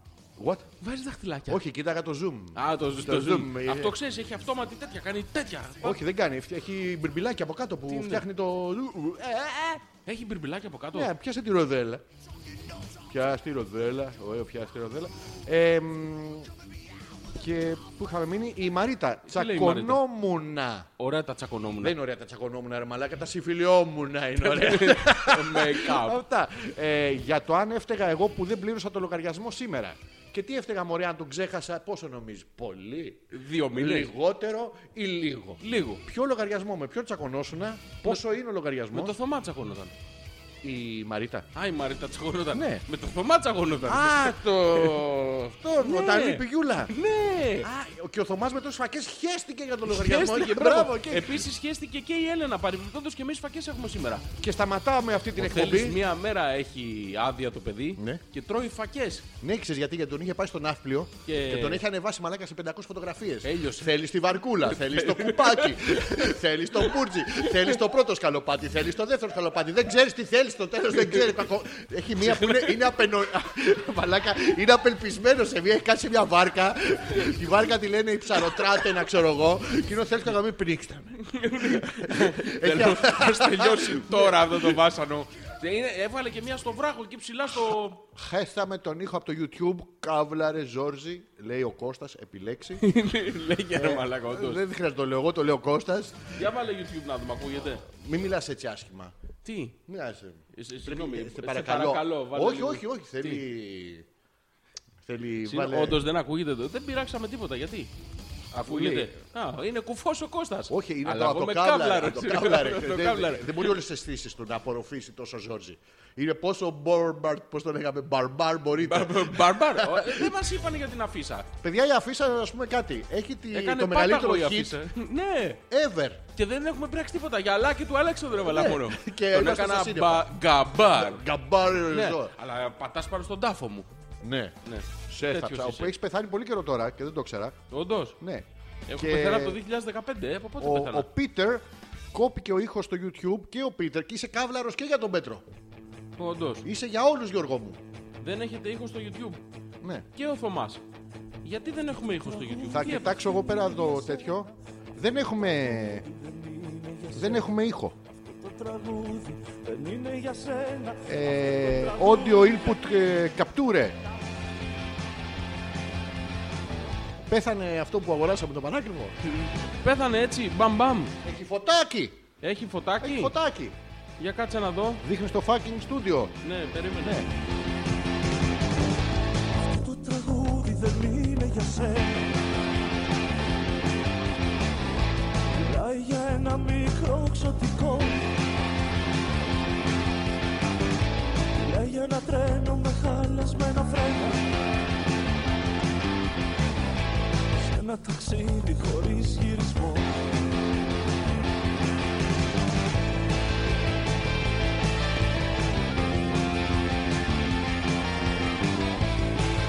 What? Βάζει δαχτυλάκια. Όχι, κοίταγα το zoom. Α, το, το, zoom. ε, Αυτό ξέρει, έχει αυτόματη τέτοια, κάνει τέτοια. Όχι, δεν κάνει. Φτι- Έχει μπιρμπιλάκι από κάτω που είναι? φτιάχνει το. Ε, Έχει μπιρμπιλάκια από κάτω. Ναι, πιάσε τη ροδέλα. Πιάσε τη ροδέλα. Ωραίο, πιάσε τη ροδέλα. Ε, μ, και που είχαμε μείνει, η Μαρίτα. λέει η Μαρίτα? Ναι. Τσακωνόμουνα. Ωραία τα τσακωνόμουν. Δεν είναι ωραία τα τσακωνόμουνα, ρε μαλάκα, τα συμφιλιόμουνα είναι ωραία. Make-up. Αυτά. Ε, για το αν έφταιγα εγώ που δεν πλήρωσα το λογαριασμό σήμερα. Και τι έφταιγα μωρέ αν τον ξέχασα, πόσο νομίζεις, πολύ, Δύο μήνε. λιγότερο ή λίγο. Λίγο. Ποιο λογαριασμό, με ποιο τσακωνόσουνα, πόσο είναι ο Με λογαριασμό. το Θωμά τσακωνόταν. Η Μαρίτα. Α, η Μαρίτα τσακωνόταν. Ναι. Με το Θωμά τσακωνόταν. Α, το. Αυτό, Ναι. όταν λείπει η Γιούλα. Ναι. Α, και ο Θωμά με τόσε φακέ χέστηκε για τον λογαριασμό. Χαίστηκε, μπράβο. Ε, μπράβο. Και, Επίση χαίστηκε και η Έλενα παρεμπιπτόντω και εμεί φακέ έχουμε σήμερα. και σταματάμε αυτή την Θέλει εκπομπή. μία μέρα έχει άδεια το παιδί Ναι. και τρώει φακέ. Ναι, ξέρει γιατί, γιατί τον είχε πάει στο ναύπλιο και, Και- τον έχει ανεβάσει μαλάκα σε 500 φωτογραφίε. Έλειωσε. Θέλει τη βαρκούλα, θέλει το κουπάκι, θέλει το μπουρτζι, θέλει το πρώτο σκαλοπάτι, θέλει το δεύτερο σκαλοπάτι. Δεν ξέρει τι θέλει στο τέλο, δεν ξέρει. Κακο- Έχει μία που είναι, είναι, απενο... μαλάκα, είναι απελπισμένο σε μία, έχει κάνει σε μία βάρκα. Τη βάρκα τη λένε η ψαροτράτενα, ξέρω εγώ. Και είναι θέλει το γαμί, πνίξτε με. Έχει Θέλω α- να τελειώσει τώρα αυτό το βάσανο. Ε, είναι- Έβαλε και μία στο βράχο εκεί ψηλά στο. Χέσαμε τον ήχο από το YouTube, κάβλαρε Ζόρζι, λέει ο Κώστας, επιλέξει. Λέγε ρε μαλάκα, όντως. Δεν χρειάζεται να το λέω εγώ, το λέω ο Κώστας. Ε, ναι. Για βάλε YouTube να δούμε, ακούγεται. Μην μιλά έτσι άσχημα. Τι. Μοιάζει. Ε, σε- Συγγνώμη, σε σε παρακαλώ. βάλε όχι, λίγο. όχι, όχι. Θέλει. Θέλει. Συν- Όντως δεν ακούγεται εδώ. Δεν πειράξαμε τίποτα. Γιατί. Ακούγεται. Α, είναι κουφό ο Κώστας. Όχι, είναι Αλλά το εγώ με αυτοκάβλαρε. κάβλαρο, Το ξέρω, κάβλαρε. το Δεν- δεν- κάβλαρε. Δεν μπορεί όλε τι αισθήσει του να απορροφήσει τόσο Ζόρζι. Είναι πόσο μπαρμπαρ, πώ το λέγαμε, μπαρμπαρ μπορείτε. Μπαρμπάρ. Ε, Δεν μας είπαν για την αφίσα. Παιδιά, η αφίσα, α πούμε κάτι. Έχει τη- Έκανε το μεγαλύτερο πάταγο η hit αφίσα. Ναι. ever. Και δεν έχουμε πειράξει τίποτα. Γυαλάκι του Αλέξανδρου έβαλα Ναι. μόνο. Και Τον είμαστε έκανα στα σύννεφα. μπα- γκαμπάρ. Γκαμπάρ Ναι, ζώα. αλλά πατάς πάνω στον τάφο μου. Ναι. Ναι. Σε Τέτοιος έθαψα. είσαι. Που έχει πεθάνει πολύ καιρό τώρα και δεν το ξέρα. Όντως. Ναι. Έχω Και- πεθάνει από το 2015. ε, Από πότε Ο, ο πεθάνα. Πίτερ κόπηκε ο ήχο στο YouTube και ο Πίτερ και είσαι καύλαρο και για τον Πέτρο. Όντως. Είσαι για όλου, Γιώργο μου. Δεν έχετε ήχο στο YouTube. Ναι. Και ο Θωμάς. Γιατί δεν έχουμε ήχο στο YouTube. Θα Τι έπα- κοιτάξω εγώ πέρα το τέτοιο. Δεν έχουμε. Δεν έχουμε ήχο. Ε, audio input ε, capture. Πέθανε αυτό που αγοράσαμε το πανάκριβο. Πέθανε έτσι, μπαμ μπαμ. Έχει φωτάκι! Έχει φωτάκι. Έχει φωτάκι! Για κάτσε να δω. Δείχνει στο fucking studio. Ναι, περίμενε. Το τραγούδι δεν είναι για σένα Μιλάει για ένα μικρό ξωτικό Μιλάει για ένα τρένο με χαλασμένα φρένα Σε ένα ταξίδι χωρίς γυρισμό